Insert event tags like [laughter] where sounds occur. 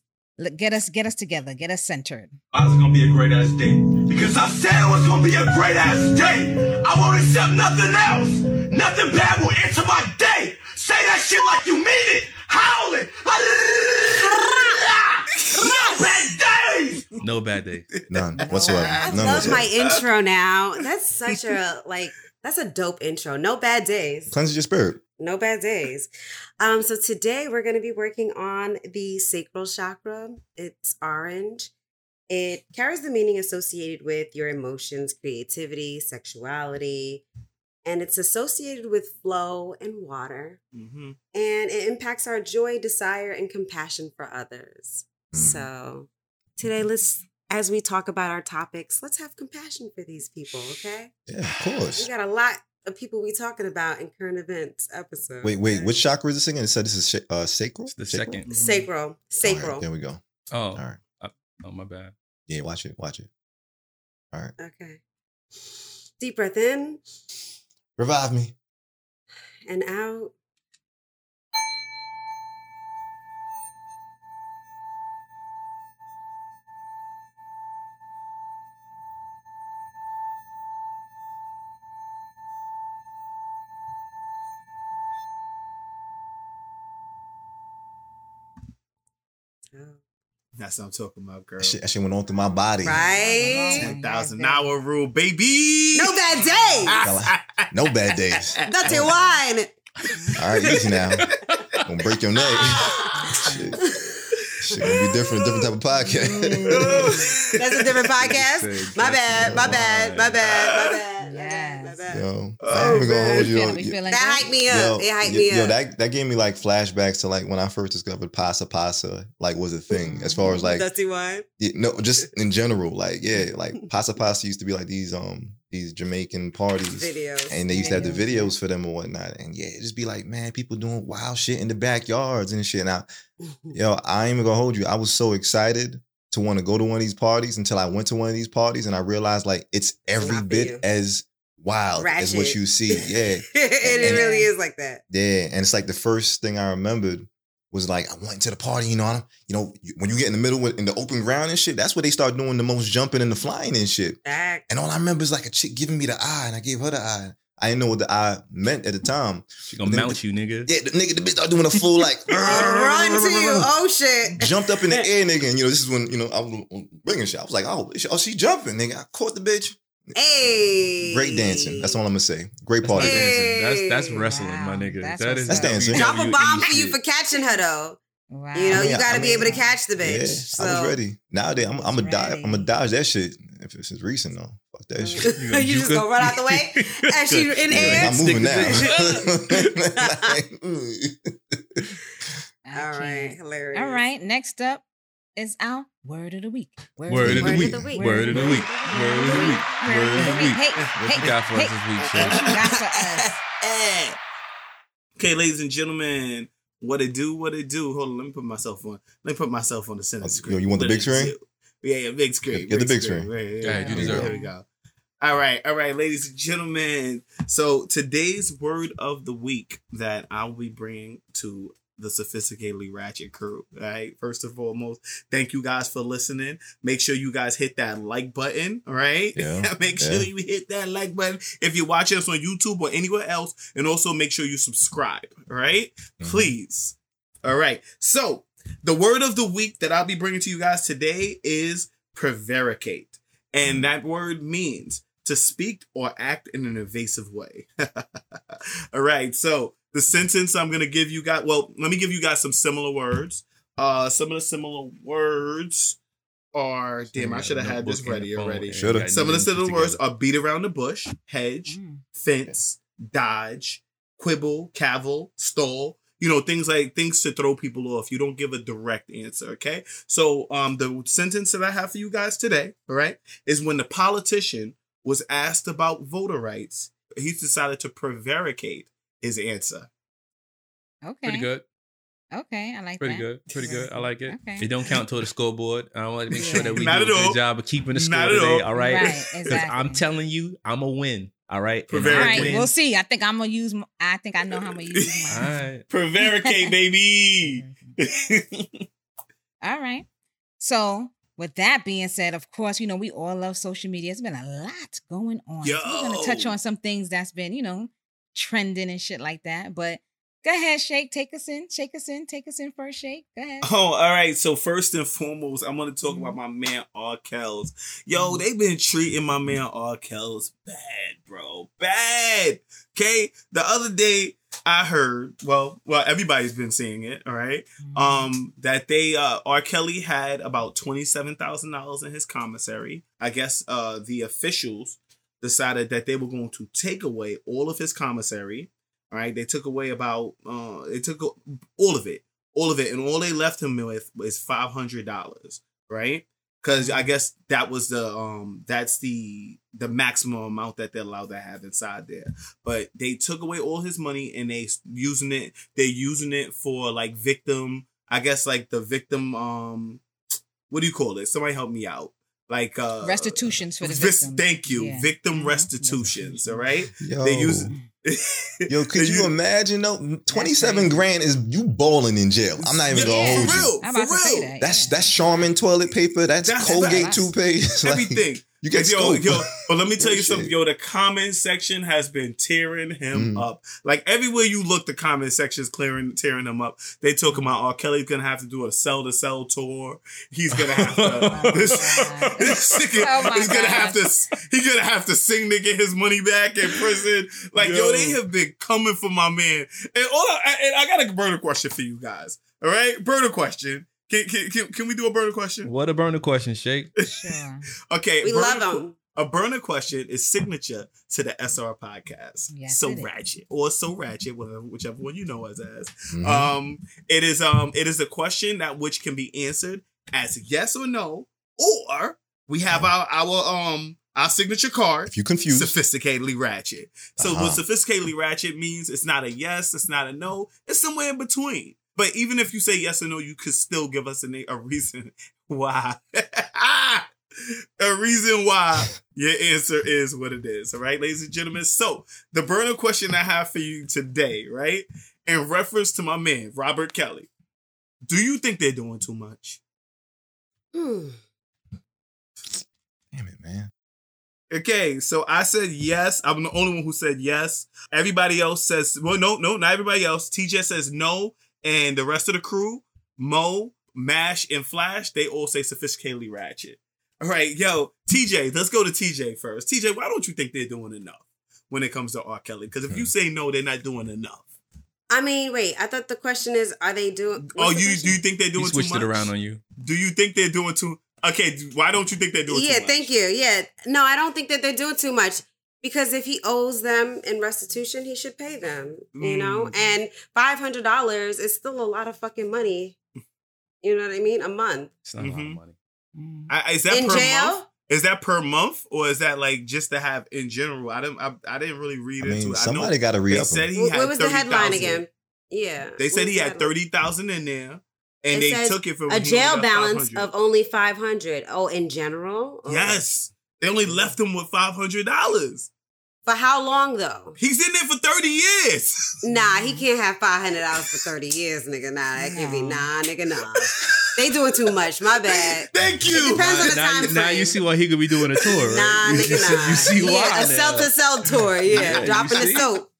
l- get us get us together, get us centered. Why is gonna be a great ass day? Because I said it was gonna be a great ass day. I won't accept nothing else. Nothing bad will enter my day. Say that shit like you mean it. Howl it. No bad days. No bad day. None whatsoever. I None love my intro now. That's such a like that's a dope intro. No bad days. Cleanses your spirit. No bad days. Um, so today we're going to be working on the sacral chakra. It's orange. It carries the meaning associated with your emotions, creativity, sexuality, and it's associated with flow and water. Mhm. And it impacts our joy, desire, and compassion for others. Mhm. So today, let's, as we talk about our topics, let's have compassion for these people, okay? Yeah, of course. We got a lot of people we talking about in current events episode. Wait, wait. okay? Which chakra is this again? It said this is sh- uh, sacral. It's the Sacral? second. Sacral. All right, Sacral. there we go. Oh, All right. oh, my bad. Yeah, watch it. Watch it. All right. Okay. Deep breath in Revive me. and out. That's what I'm talking about, girl. That shit, that shit went on through my body. Right? Ten thousand hour rule, baby. No bad days. No bad days. [laughs] Dirty wine. All right, easy now. Gonna break your neck. [laughs] shit. shit gonna be different, different type of podcast. That's a different [laughs] podcast. My bad. My bad. My bad. My bad. My bad. My bad. Yo, Oh, I ain't even gonna hold you. Feeling- on- we feeling That good? hyped me up. Yo, it hyped yo, me yo, up. that that gave me like flashbacks to like when I first discovered Passa Passa, like was a thing as far as like Dirty wine. yeah, no, just in general, like yeah, like Passa Passa used to be like these um these Jamaican parties. Videos. And they used to have the Videos, for them or whatnot. And yeah, it just be like, man, people doing wild shit in the backyards and shit. Now, [laughs] yo, I ain't even gonna hold you. I was so excited to want to go to one of these parties until I went to one of these parties and I realized like it's every not bit as wild as what you see. Yeah. [laughs] and it really is like that. Yeah, and it's like the first thing I remembered was like I went to the party. You know, I, you know, when you get in the middle with- in the open ground and shit, that's where they start doing the most jumping and the flying and shit. And all I remember is like a chick giving me the eye, and I gave her the eye. I didn't know what the eye meant at the time. She gonna mount the- you, nigga. Yeah, the nigga, the bitch started doing a full like [laughs] Run to you. Oh shit. jumped up in the [laughs] air, nigga. And you know, this is when you know I was bringing shit. I was like, oh, oh, she jumping, nigga. I caught the bitch. Hey. Great dancing. That's all I'm gonna say. Great party That's dancing. dancing. That's that's Hey. wrestling, my Wow, nigga. that's That what's That's dancing. Drop a bomb for you for catching her though. Wow. You know, I you mean, gotta I be able to catch the Yeah, bitch. I was ready. Nowadays, I'm, I'm a dodge. I'm gonna dodge that shit. If it's recent though, fuck that mm. shit. You [laughs] You just juke her? gonna run out the way [laughs] as she in Yeah, air? I'm moving the now. [laughs] All right, hilarious. All right. Next up is our word of the week. Word of the Word of week. the week. Word of the week. Word of the week. Word of the week. Hey, What hey, you got for us this week, What Shay? you got for us? Eh. Okay, ladies and gentlemen, what it do? What it do? Hold on, let me put myself on. Let me put myself on the center Oh, screen. you want the What big screen? do? Yeah, yeah, big screen. Get the big screen. Right, yeah, Yeah, you yeah, deserve There it. we go. All right, all right, ladies and gentlemen. So today's word of the week that I will be bringing to the sophisticatedly ratchet crew. All right. First and foremost, thank you guys for listening. Make sure you guys hit that like button. All right. Yeah, [laughs] make sure you hit that like button if you're watching us on YouTube or anywhere else, and also make sure you subscribe. All right? Mhm. please. All right. So the word of the week that I'll be bringing to you guys today is prevaricate, and that word means to speak or act in an evasive way. [laughs] All right. So the sentence I'm gonna give you guys. Well, let me give you guys some similar words. Uh, some of the similar words are. Damn, I should have had this ready already. Shoulda. Some of the similar words are beat around the bush, hedge, Mm. fence, dodge, quibble, cavil, stall. You know, things like things to throw people off. You don't give a direct answer, okay? So um the sentence that I have for you guys today, all right, is when the politician was asked about voter rights, he decided to prevaricate his answer. Okay. Pretty good. Okay, I like Pretty that. good. Pretty good. I like it. Okay. It don't count toward the scoreboard. I want to make sure that we Not do at a good job of keeping the score Not at today. all. All right. [laughs] Right, Because exactly. I'm telling you, I'm a win. All right. And All win. we'll see. I think I'm gonna use. I think I know how I'm gonna use All mine. right. Prevaricate, baby. All right. [laughs] [laughs] So, with that being said, of course, you know we all love social media. It's been a lot going on. So we're gonna touch on some things that's been, you know, trending and shit like that. But go ahead, Shake. Take us in. Shake us in. Take us in first, Shake. Go ahead. Oh, all right. So first and foremost, I'm gonna talk about my man R. Kells. Yo, they've been treating my man R. Kells bad, bro. Bad. Okay. The other day I heard, well, well, everybody's been seeing it, all right. Um, that they uh R. Kelly had about twenty-seven thousand dollars in his commissary. I guess uh the officials decided that they were going to take away all of his commissary. All right, they took away about uh they took all of it all of it, and all they left him with is five hundred dollars, right? Because I guess that was the um that's the the maximum amount that they're allowed to have inside there. But they took away all his money and they using it. They're using it for like victim. I guess like the victim. Um, what do you call it? Somebody help me out. Like uh Restitutions for the vis- victim. Thank you, Yeah. victim Mhm. restitutions. All right. Yo, They use. [laughs] yo, could you imagine? though? twenty-seven grand is you balling in jail. I'm not even gonna hold for you. real, I'm for about to real. that. That's yeah. that's Charmin toilet paper. That's, That's Colgate facts. toothpaste. [laughs] Like, Everything. You get yo, yo, but let me [laughs] tell you something, yo. The comment section has been tearing him Mm. up. Like everywhere you look, the comment section is clearing, tearing him up. They talking about, oh, Kelly's gonna have to do a cell to cell tour. He's gonna have to. [laughs] this, [laughs] this nigga Oh is gonna God. have to. He's gonna have to sing to get his money back in prison. Like yo, Yo. they have been coming for my man. And all, I, and I got a burner question for you guys. All right, burner question. Can, can, can, can we do a burner question? What a burner question, Shake. [laughs] Sure. Okay, We burner love qu- them. A burner question is signature to the SR podcast. Yes, so it is. ratchet or so ratchet, whatever, whichever one you know us as. Mhm. Um, it is um, it is a question that which can be answered as yes or no, or we have our our um our signature card. if you confused, Sophisticatedly ratchet. So Uh-huh. what sophisticatedly ratchet means it's not a yes, it's not a no, it's somewhere in between. But even if you say yes or no, you could still give us a, a reason [laughs] why. [laughs] a reason why your answer is what it is. All right, ladies and gentlemen. So the burner question I have for you today, right, in reference to my man Robert Kelly, do you think they're doing too much? Hmm. damn it, man. Okay, so I said yes. I'm the only one who said yes. Everybody else says, well, no, no, not everybody else. TJ says no, and the rest of the crew, Mo, Mash, and Flash, they all say sophisticatedly ratchet. All right, yo, TJ, let's go to TJ first. TJ, why don't you think they're doing enough when it comes to R. Kelly? Because if you hmm. say no, they're not doing enough. I mean, wait. I thought the question is, are they doing? Oh, you question? do you think they're He doing too switched much? it around on you. Do you think they're doing too? Okay, why don't you think they're doing? Yeah, too much? thank you. Yeah, no, I don't think that they're doing too much because if he owes them in restitution, he should pay them. You know, Mm. and five hundred dollars is still a lot of fucking money. You know what I mean? A month It's not a lot of Mhm. money. Mm. I- Is that in per jail. month? Is that per month or is that like just to have in general? I didn't. I, I didn't really read I into mean, it. somebody got to re they up. said he What, had what was the headline 30,000. again? Yeah. They said he was had the headline? thirty thousand in there, and It they says took it from a jail balance 500. of only five hundred. Oh, in general. Oh. yes. They only left him with five hundred dollars. For how long though? He's in there for thirty years. [laughs] Nah, he can't have five hundred dollars for thirty years, nigga. Nah, that can't be nah, nigga. Nah, they doing too much. My bad. Thank It you. depends on the now, time now frame. you see why he could be doing a tour, right? Nah, [laughs] nigga, nah. you see why? Yeah, a now. cell to cell tour. Yeah, Yeah, dropping the see? soap.